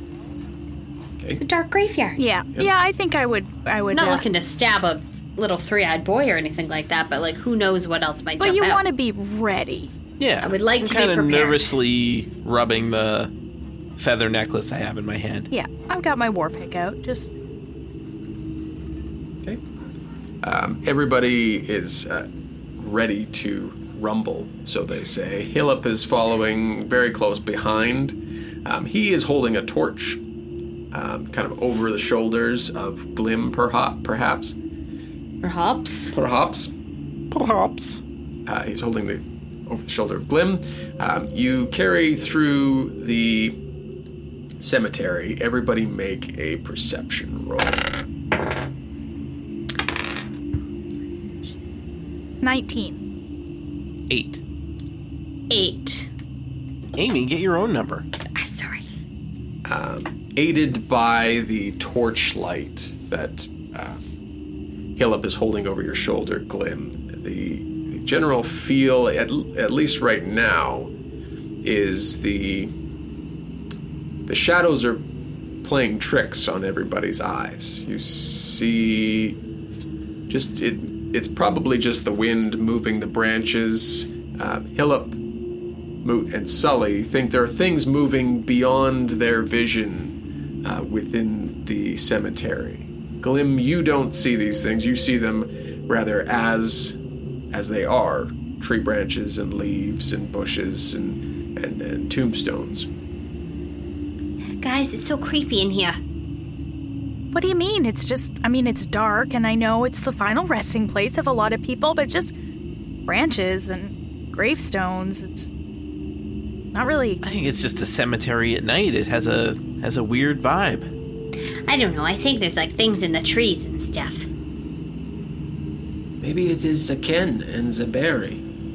Okay. It's a dark graveyard. Yeah. Yeah, I think I would. I would. I'm not uh, looking to stab a little three-eyed boy or anything like that, but like who knows what else might But jump you out. want to be ready. Yeah. I would like I'm to be kinda prepared. nervously rubbing the feather necklace I have in my hand. Yeah. I've got my war pick out. Just Okay. Um, everybody is uh, ready to rumble, so they say. Hillip is following very close behind. Um, he is holding a torch, um, kind of over the shoulders of Glim, perha- perhaps. Perhaps. Perhaps. Perhaps. Uh, he's holding the over the shoulder of Glim. Um, you carry through the cemetery. Everybody make a perception roll. 19. Eight. Eight. Amy, get your own number. Ah, sorry. aided by the torchlight that uh, Hillip is holding over your shoulder, Glim. The, the general feel, at, at least right now, is the the shadows are playing tricks on everybody's eyes. You see, just it. It's probably just the wind moving the branches. Um, Hillip Moot and Sully think there are things moving beyond their vision uh, within the cemetery. Glim, you don't see these things. You see them rather as as they are tree branches and leaves and bushes and, and, and tombstones. Guys, it's so creepy in here. What do you mean? It's just. I mean, it's dark, and I know it's the final resting place of a lot of people, but just branches and gravestones. It's not really. I think it's just a cemetery at night. It has a has a weird vibe. I don't know. I think there's like things in the trees and stuff. Maybe it is the Ken and the berry.